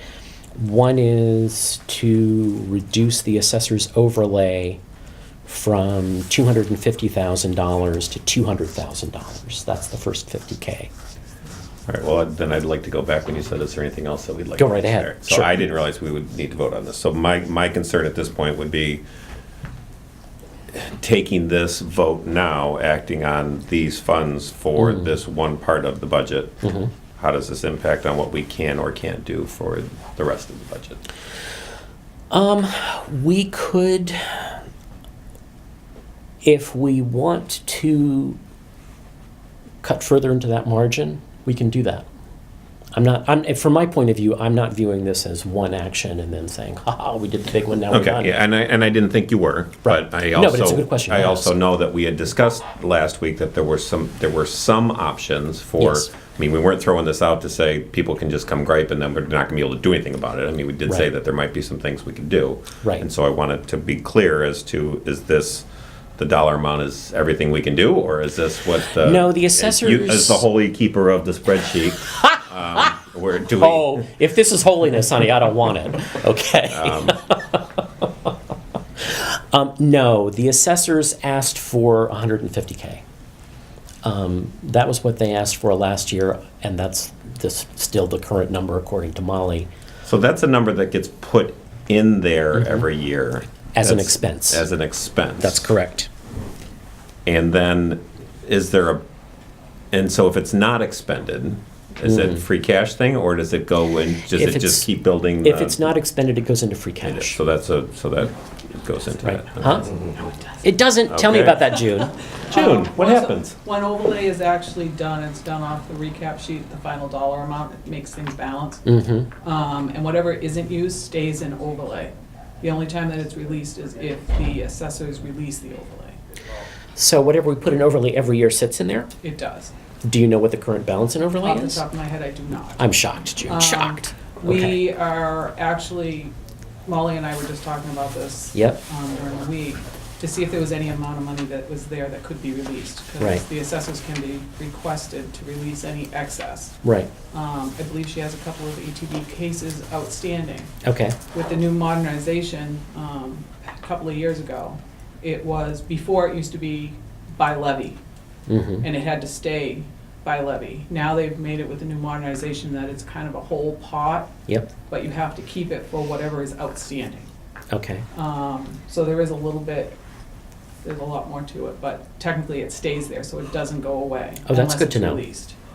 One is to reduce the assessor's overlay from $250,000 to $200,000. That's the first 50K. All right, well, then I'd like to go back when you said, is there anything else that we'd like? Go to right ahead, consider?" So sure. I didn't realize we would need to vote on this. So my, my concern at this point would be taking this vote now, acting on these funds for Mm-hmm. this one part of the budget. How does this impact on what we can or can't do for the rest of the budget? We could, if we want to cut further into that margin, we can do that. I'm not, I'm, from my point of view, I'm not viewing this as one action and then saying, ha ha, we did the big one, now we're done. Okay, yeah, and I, and I didn't think you were, but I No, but also. it's a good question. I Yes. also know that we had discussed last week that there were some, there were some options for, Yes. I mean, we weren't throwing this out to say people can just come gripe and then we're not gonna be able to do anything about it. I mean, we did say Right. that there might be some things we could do. Right. And so I wanted to be clear as to, is this, the dollar amount is everything we can do, or is this what the? No, the as you- As assessors- the holy keeper of the spreadsheet, um, where do we? Oh, if this is holiness, honey, I don't want it. Okay. Um, no, the assessors asked for 150K. Um, that was what they asked for last year, and that's this, still the current number according to Molly. So that's a number that gets put in there every year. Mm-hmm. As an That's- expense. As an expense. That's correct. And then is there a, and so if it's not expended, is it free cash thing or does it go and, does Mm. If it it's- just keep building? If the- it's not expended, it goes into free It is. cash. So that's a, so that goes into Right. that. Huh? It doesn't. Tell me Okay. about that, June. June, what Once- happens? When overlay is actually done, it's done off the recap sheet, the final dollar amount, it makes things balance. Mm-hmm. Um, and whatever isn't used stays in overlay. The only time that it's released is if the assessors release the overlay. So whatever we put in overlay every year sits in there. It does. Do you know what the current balance in overlay Off the is? top of my head, I do not. I'm shocked, June. Um, shocked. Okay. We are actually, Molly and I were just talking about this. Yep. um, During the week, to see if there was any amount of money that was there that could be released. 'cause Right. the assessors can be requested to release any excess. Right. Um, I believe she has a couple of ETB cases outstanding. Okay. With the new modernization, um, a couple of years ago, it was, before it used to be by levy, Mm-hmm. and it had to stay by levy. Now they've made it with the new modernization that it's kind of a whole pot, Yep. but you have to keep it for whatever is outstanding. Okay. Um, so there is a little bit, there's a lot more to it, but technically it stays there, so it doesn't go away. Oh, that's good to know. Unless it's